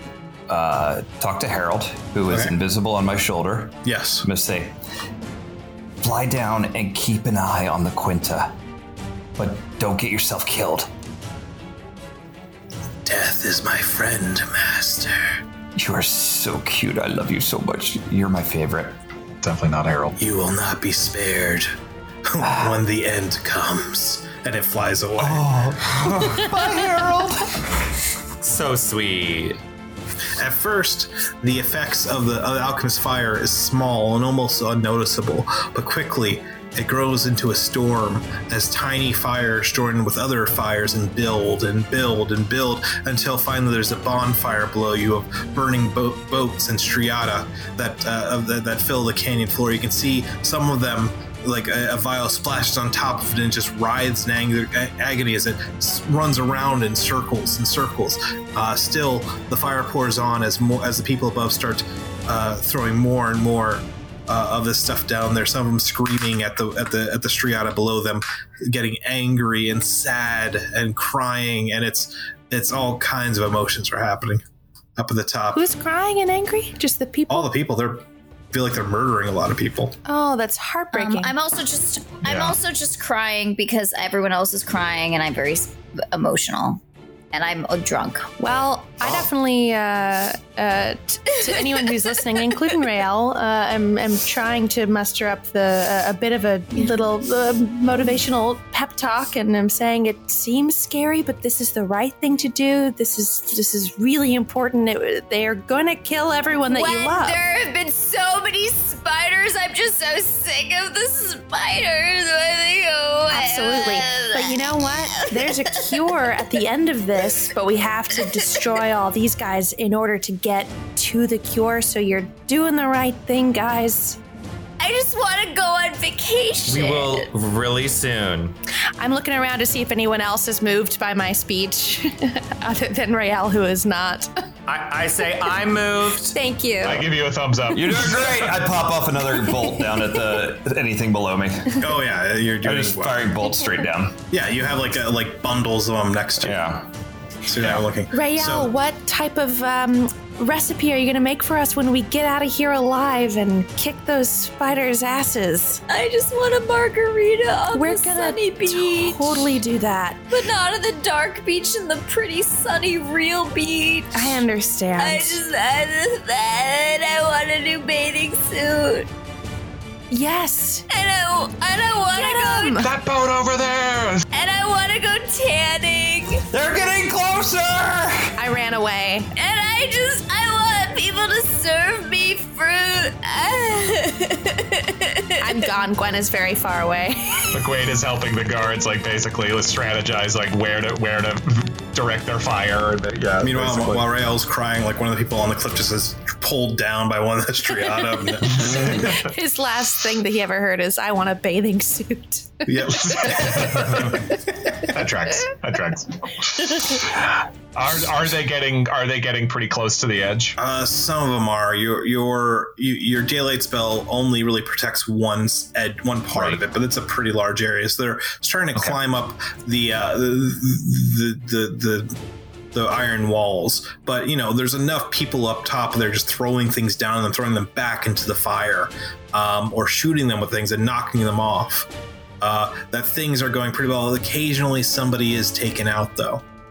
uh, talk to Harold, who is Okay. invisible on my shoulder. Yes. I'm gonna say, fly down and keep an eye on the Quinta, but don't get yourself killed. Death is my friend, master. You are so cute. I love you so much. You're my favorite. Definitely not Harold. You will not be spared when the end comes. And it flies away. So sweet. At first, the effects of the, of the alchemist's fire is small and almost unnoticeable, but quickly it grows into a storm as tiny fires join with other fires and build and build and build until finally there's a bonfire below you of burning bo- boats and striata that, uh, of the, that fill the canyon floor. You can see some of them. Like a, a vial splashes on top of it and just writhes in anger, a- agony as it s- runs around in circles and circles. Uh, still, the fire pours on as more as the people above start uh, throwing more and more uh, of this stuff down there. Some of them screaming at the at the at the striata below them, getting angry and sad and crying, and it's it's all kinds of emotions are happening up at the top. Who's crying and angry? Just the people. all the people they're feel like they're murdering a lot of people. Oh, that's Um, heartbreaking. I'm also just I'm Yeah. also just crying because everyone else is crying and I'm very s- emotional and I'm uh, drunk. well, I definitely, uh, uh, t- to anyone who's listening, including Rael, uh, I'm, I'm trying to muster up the uh, a bit of a little uh, motivational pep talk, and I'm saying it seems scary, but this is the right thing to do. This is this is really important. It, they are gonna kill everyone that you love. there have been so many spiders, I'm just so sick of the spiders. Absolutely. But you know what? There's a cure at the end of this, but we have to destroy all these guys in order to get to the cure. So you're doing the right thing, guys. I just want to go on vacation. We will really soon. I'm looking around to see if anyone else is moved by my speech other than Rael, who is not. I, I say I moved. Thank you. I give you a thumbs up. You're doing great. I pop off another bolt down at the anything below me. Oh yeah, you're I'm doing just well. firing bolts straight down. Yeah, you have like a, like bundles of them next to you. Yeah. So you're not looking. Rael, So- what type of um, recipe are you going to make for us when we get out of here alive and kick those spiders' asses? I just want a margarita on We're the gonna sunny beach, Totally do that. but not on the dark beach and the pretty sunny real beach. I understand. I just, I just, and I want a new bathing suit. yes. And I, and I want to go, that boat over there. and I want to go tanning. They're getting closer. I ran away. And I just, I want people to serve me fruit. I'm gone. Gwen is very far away. McQuaid is helping the guards, like basically, let's strategize, like where to where to direct their fire. and the- Yeah. Meanwhile, basically. while Rael's crying, like one of the people on the cliff just is pulled down by one of the striata. His last thing that he ever heard is, I want a bathing suit. yep. that tracks. That tracks. Are, are they getting are they getting pretty close to the edge? Uh, some of them are. Your your you- your daylight spell only really protects one s- ed, one part of Right. it, but it's a pretty large area. So they're starting to Okay. climb up the, uh, the the the the. The iron walls, but you know, there's enough people up top. They're just throwing things down and throwing them back into the fire, um, or shooting them with things and knocking them off. Uh, that things are going pretty well. Occasionally, somebody is taken out, though.